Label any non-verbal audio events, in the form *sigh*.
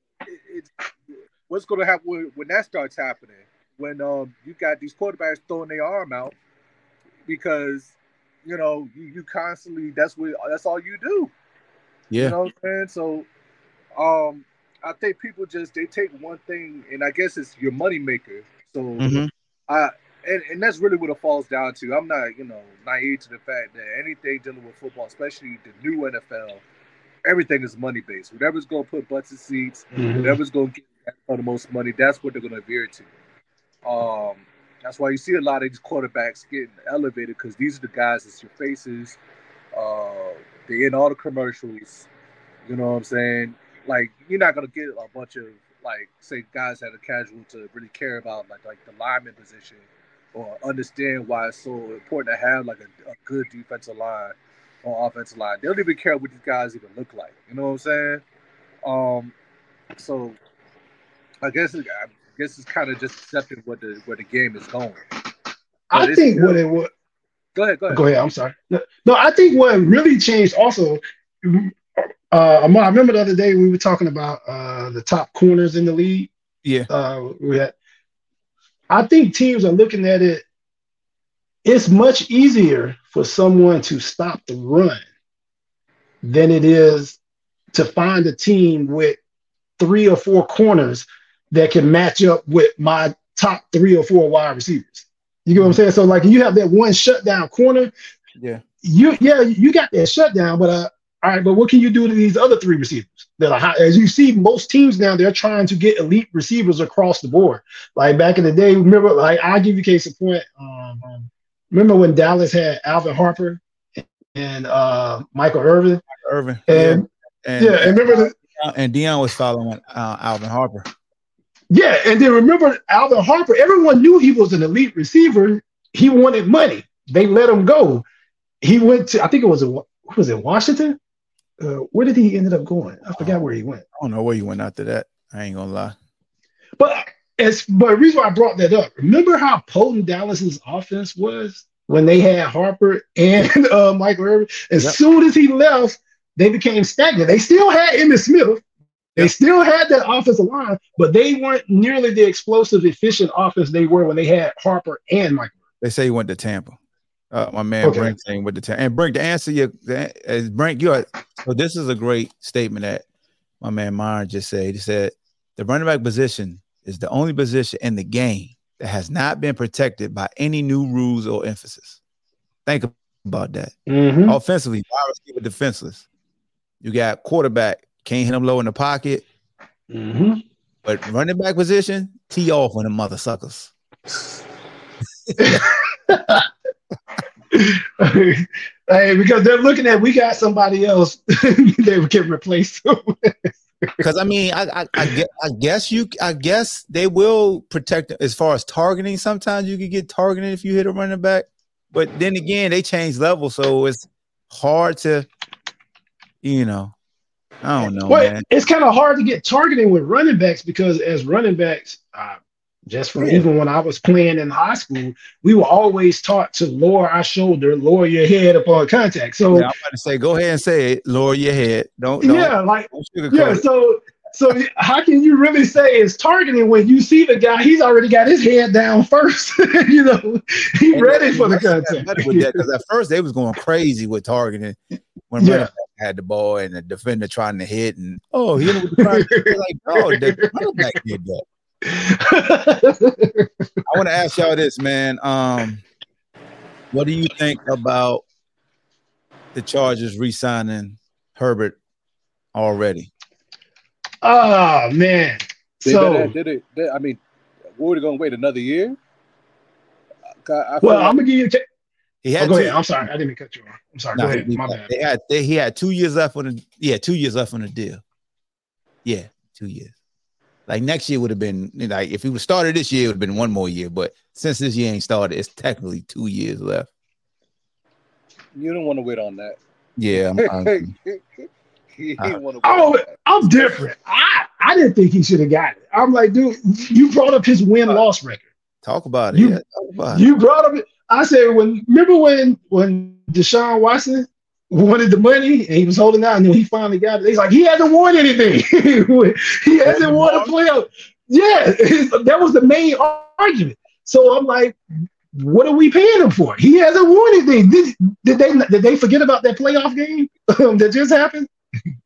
it's what's going to happen when, when that starts happening when um you got these quarterbacks throwing their arm out because you know you, you constantly that's what that's all you do Yeah. you know what i'm saying so um i think people just they take one thing and i guess it's your money maker so Mhm. I and, and that's really what it falls down to. I'm not, you know, naive to the fact that anything dealing with football, especially the new NFL, everything is money based. Whatever's gonna put butts in seats, Mhm. whatever's gonna get for the most money, that's what they're gonna veer to. Um, that's why you see a lot of these quarterbacks getting elevated because these are the guys that's your faces. Uh, they in all the commercials. You know what I'm saying? Like you're not gonna get a bunch of like say guys that are casual to really care about like like the lineman position or understand why it's so important to have like a, a good defensive line or offensive line. They don't even care what these guys even look like. You know what I'm saying? Um, so I guess I guess it's kind of just accepting what the where the game is going. I But it's think what it was. Go ahead, go ahead. Go ahead. I'm sorry. No, no, I think what really changed also. Uh, I remember the other day we were talking about uh, the top corners in the league. Yeah. Uh, we had. I think teams are looking at it. It's much easier for someone to stop the run than it is to find a team with three or four corners that can match up with my top three or four wide receivers. You get what I'm saying? So like you have that one shutdown corner, Yeah. you yeah, you got that shutdown, but uh all right, but what can you do to these other three receivers? That are high, as you see, most teams now they're trying to get elite receivers across the board. Like back in the day, remember, like I'll give you a case in point. Um, um, remember when Dallas had Alvin Harper and uh, Michael Irvin, Irvin. and And, yeah, and remember the and Deion was following uh, Alvin Harper. Yeah, and then remember Alvin Harper. Everyone knew he was an elite receiver. He wanted money. They let him go. He went to I think it was a was it Washington. Uh, where did he ended up going? I forgot where he went. I don't know where you went after that. I ain't gonna lie. But it's but the reason why I brought that up. Remember how potent Dallas's offense was when they had Harper and *laughs* uh, Michael Irvin. As Yep. soon as he left, they became stagnant. They still had Emmitt Smith. They Yep. still had that offensive line, but they weren't nearly the explosive, efficient offense they were when they had Harper and Michael. They say he went to Tampa. Uh, my man Okay. Brink saying with the Tampa. And Brink, to answer your, the, uh, Brink, you are, so this is a great statement that my man Myron just said. He said the running back position is the only position in the game that has not been protected by any new rules or emphasis. Think about that. Mm-hmm. Offensively, wide receiver defenseless. You got quarterback, can't hit him low in the pocket, Mm-hmm. but running back position, tee off on the mother suckers. *laughs* hey, because they're looking at we got somebody else *laughs* they can replace. them. Because I mean, I, I, I, guess, I guess you, I guess they will protect as far as targeting. Sometimes you can get targeted if you hit a running back, but then again, they change level, so it's hard to, you know, I don't know, well, man. it's kind of hard to get targeting with running backs because as running backs, uh, just from Yeah. even when I was playing in high school, we were always taught to lower our shoulder, lower your head upon contact. So Yeah, I'm about to say, go ahead and say it. Lower your head. Don't, don't, yeah, like don't yeah, it. so so how can you really say it's targeting when you see the guy? He's already got his head down first. *laughs* you know, he And ready for the that's- that's contact. better with that because at *laughs* first they was going crazy with targeting when Yeah. running had the ball and the defender trying to hit and oh he hit him with the *laughs* like oh the running back did that. I want to ask y'all this, man. Um, what do you think about the Chargers re-signing Herbert already? Oh man. They So did it? They, I mean, what, we gonna wait another year? I, I well, like I'm gonna give you. T- He oh, had go two, ahead. I'm sorry, I didn't mean to cut you off. I'm sorry. nah, go ahead. he- My bad. They had they, he had two years left on the yeah two years left on the deal. Yeah, two years. Like next year would have been like if he would started this year, it would have been one more year. But since this year ain't started, it's technically two years left. you don't want to wait on that. Yeah, *laughs* *laughs* I'm, I'm- you Uh, don't want to. Oh, I'm different. I I didn't think he should have got it. I'm like, dude, you brought up his win loss record. talk about it. You- yeah, talk about it. Brought up. I said when remember when when Deshaun Watson wanted the money and he was holding out and then he finally got it. He's like he hasn't won anything. *laughs* he hasn't won a playoff. Yeah, *laughs* that was the main argument. So I'm like, what are we paying him for? He hasn't won anything. Did, did they did they forget about that playoff game that just happened?